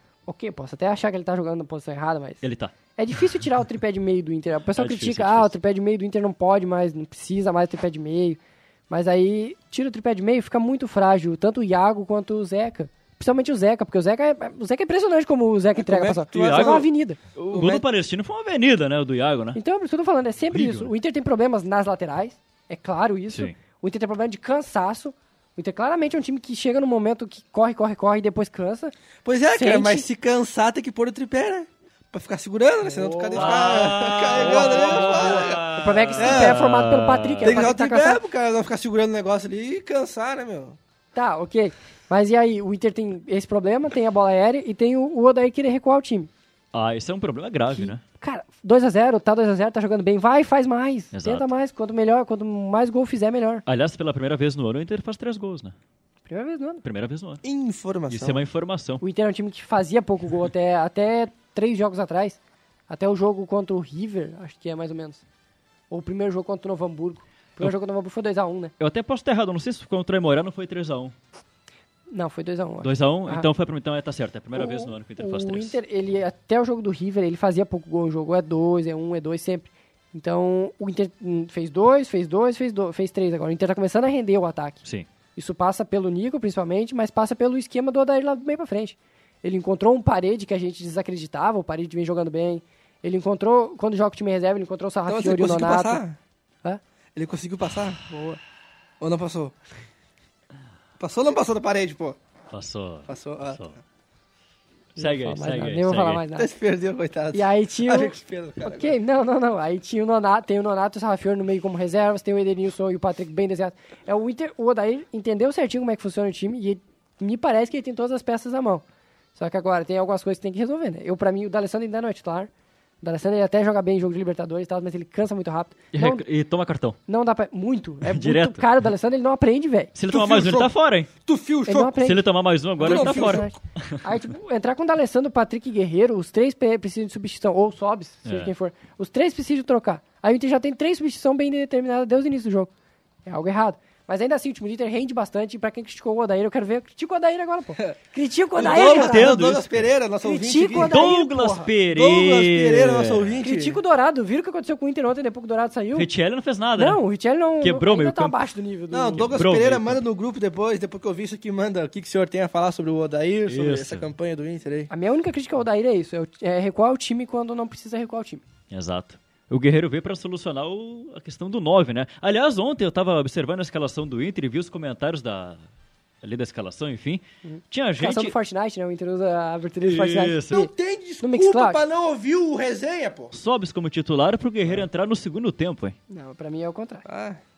Ok, posso até achar que ele tá jogando na posição errada, mas. Ele tá. É difícil tirar o tripé de meio do Inter. O pessoal É critica, difícil, é ah, o difícil. tripé de meio do Inter não pode mais, não precisa mais do tripé de meio. Mas aí, tira o tripé de meio, fica muito frágil, tanto o Iago quanto o Zeca. Principalmente o Zeca, porque o Zeca é, o Zeca é impressionante como o Zeca entrega como é pra que tu sua- vai só que é fazer- uma avenida. O, O gol Met- do Palestino foi uma avenida, né? O do Iago, né? Então, é por isso que eu tô falando, é sempre Horrível, isso. né? O Inter tem problemas nas laterais, é claro isso. Sim. O Inter tem problema de cansaço. O Inter claramente é um time que chega no momento que corre, corre, corre e depois cansa. Pois é, cara, Sente. mas se cansar tem que pôr o tripé, né? Pra ficar segurando, né? Senão tu fica Ah, carregando ali. boa, as boa. barras, cara. O problema é que esse tripé é formado pelo Patrick. Tem o que usar o Patrick tá tripé cansado. pro cara não ficar segurando o negócio ali e cansar, né, meu? Tá, ok. Mas e aí, o Inter tem esse problema, tem a bola aérea e tem o o Odair querer recuar o time. Ah, esse é um problema grave, né? Cara, 2x0, tá 2x0, tá jogando bem, vai, faz mais. Exato. Tenta mais, quanto melhor, quanto mais gol fizer, melhor. Aliás, pela primeira vez no ano, o Inter faz três gols, né? Primeira vez no ano. Primeira vez no ano. Informação. Isso é uma informação. O Inter é um time que fazia pouco gol até, até três jogos atrás. Até o jogo contra o River, acho que é mais ou menos. Ou o primeiro jogo contra o Novo Hamburgo. O primeiro Eu- jogo contra o Novo Hamburgo foi 2x1, né? Eu até posso estar errado, não sei se contra o Emorano foi 3x1. Não, foi 2x1. 2x1, Ah. então foi pra, então é, tá certo, é a primeira vez no ano que o Inter faz 3. O Inter, ele, até o jogo do River, ele fazia pouco gol. O jogo é 2, é 1, um, é 2 sempre. Então, o Inter hum, fez 2, fez 2, fez dois, fez 3 agora. O Inter tá começando a render o ataque. Sim. Isso passa pelo Nico, principalmente, mas passa pelo esquema do Odair lá do meio pra frente. Ele encontrou um parede que a gente desacreditava, o parede vem jogando bem. Ele encontrou, quando joga o time reserva, ele encontrou um o Então, Sarrafiori ele e o conseguiu Nonato. passar? Hã? Ele conseguiu passar? Boa. Ou não passou? Passou ou não passou da parede, pô? Passou. Passou. ah. Passou. Segue Não aí, vou falar mais segue nada, aí. Nem vou segue falar aí. mais Até nada. se perdeu, coitado. E aí tinha o- Olha que pena, cara. Ok, não, não, não. Aí tinha o Nonato, tem o Nonato e o Sarrafiori no meio como reservas, tem o Edenilson e o Patrick bem desenhado. É o Inter, o Odair entendeu certinho como é que funciona o time e ele- me parece que ele tem todas as peças na mão. Só que agora tem algumas coisas que tem que resolver, né? Eu, pra mim, o D'Alessandro ainda não é titular. O D'Alessandro ele até joga bem em jogo de Libertadores e tal, mas ele cansa muito rápido. E, Não, rec- e toma cartão. não dá pra... Muito. É muito Direto. caro o D'Alessandro, ele não aprende, velho. Se ele Tu tomar viu mais o um, ele tá jogo? fio hein? Tu fio o Ele não choco. Se aprende. ele tomar mais um Tu agora, ele não tá viu o fora. Aí, tipo, entrar com o D'Alessandro, Patrick e Guerreiro, os três pe- precisam de substituição, ou Sobs, seja É. quem for. Os três precisam trocar. Aí o Inter já tem três substituições bem determinadas desde o início do jogo. É algo errado. Mas ainda assim, o time do Inter rende bastante. E pra quem criticou o Odair, eu quero ver. Critica o Odair agora, pô. Critica o Odair, Douglas cara. Pedro. O Douglas isso, cara. Pereira, nosso ouvinte. Critica o aqui. Odair, Douglas porra. Pereira. Douglas Pereira, nosso ouvinte. Critica o Dourado. Viram o que aconteceu com o Inter ontem, depois que o Dourado saiu? Richelli não fez nada. Não, né? o Richelli não. Quebrou ainda meio tá campo. abaixo do nível do. Não, Douglas Quebrou, Pereira meu. manda no grupo depois, depois que eu vi isso aqui, manda o que, que o senhor tem a falar sobre o Odair, sobre Isso. essa campanha do Inter aí. A minha única crítica ao Odair é isso: é, o- é recuar o time quando não precisa recuar o time. Exato. O Guerreiro veio pra solucionar o- a questão do 9, né? Aliás, ontem eu tava observando a escalação do Inter e vi os comentários da ali da escalação, enfim. Tinha Gente... Hum. do gente Fortnite, né? O Inter usa a abertura do Fortnite. Isso. Não E- tem Mixcloud. desculpa pra não ouvir o resenha, pô. Sobes como titular pro Guerreiro entrar no segundo tempo, hein? Não, pra mim é o contrário. Ah.